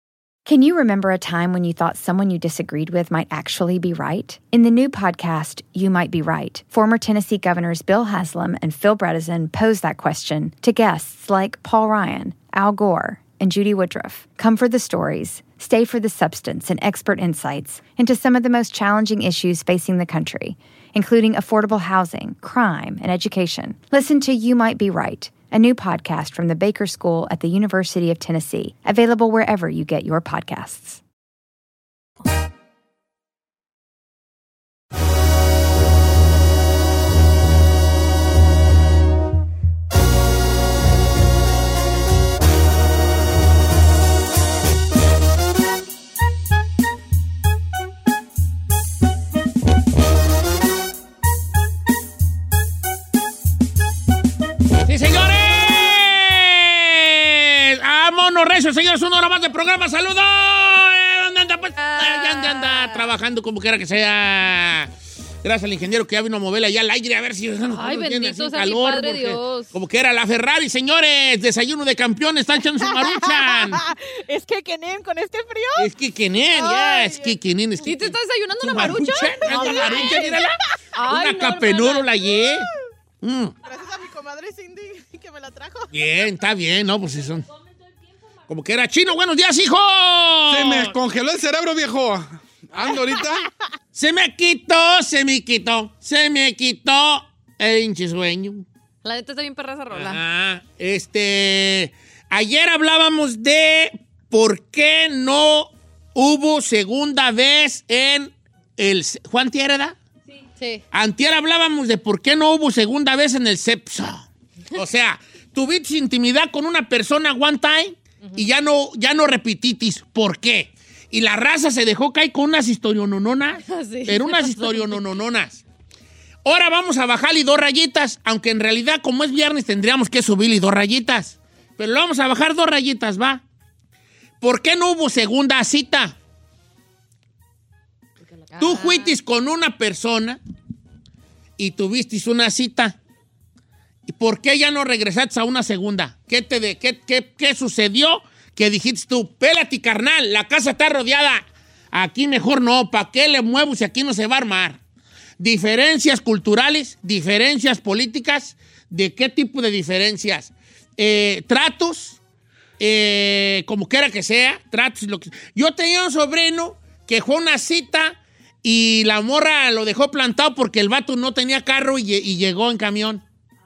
Can you remember a time when you thought someone you disagreed with might actually be right? In the new podcast, You Might Be Right, former Tennessee governors Bill Haslam and Phil Bredesen posed that question to guests like Paul Ryan, Al Gore, and Judy Woodruff. Come for the stories, stay for the substance and expert insights into some of the most challenging issues facing the country, including affordable housing, crime, and education. Listen to You Might Be Right, a new podcast from the Baker School at the University of Tennessee, available wherever you get your podcasts. ¡Sí, señores! ¡Vámonos, recio! Señores, una hora más de programa. ¡Saludos! Eh, ¿Dónde anda, pues? Eh, ya anda, anda trabajando como quiera que sea. Gracias al ingeniero que ya vino a moverle allá al aire a ver si... Ay, tiene bendito así sea mi calor, padre porque- Dios. Como que era la Ferrari, señores. Desayuno de campeones. Está echando su maruchan. es que Kenem con este frío. es Kikinin, ya. Es Kikinin. Es ¿Y te Kikinin. estás desayunando ¿Tu una marucha? maruchan? ¿Anda marucha? Mírala. Una capenuro la hallé. Mm. Gracias a mi comadre Cindy que me la trajo. Bien, está bien, ¿no? Pues eso. Como que era chino, buenos días, hijo. Se me congeló el cerebro, viejo. Ando ahorita. Se me quitó, se me quitó, se me quitó el hinche sueño. La neta está bien perra esa rola. Ajá. Este. Ayer hablábamos de por qué no hubo segunda vez en el. C- ¿Juan Tierra? Sí. Antier hablábamos de por qué no hubo segunda vez en el sexo. O sea, tuviste intimidad con una persona one time y ya no, ya no repetitis. ¿Por qué? Y la raza se dejó caer con unas historionononas, Ah, Sí. pero unas historiononononas. Ahora vamos a bajarle dos rayitas, aunque en realidad como es viernes tendríamos que subirle dos rayitas. Pero le vamos a bajar dos rayitas, ¿va? ¿Por qué no hubo segunda cita? Tú fuitis con una persona y tuvisteis una cita. ¿Y por qué ya no regresaste a una segunda? ¿Qué, te de- qué, qué- qué sucedió que dijiste tú, pélate carnal, la casa está rodeada? Aquí mejor no, ¿para qué le muevo si aquí no se va a armar? Diferencias culturales, diferencias políticas, ¿de qué tipo de diferencias? Eh, tratos, eh, como quiera que sea, tratos. Lo que... Yo tenía un sobrino que fue a una cita y la morra lo dejó plantado porque el vato no tenía carro y, lle- y llegó en camión.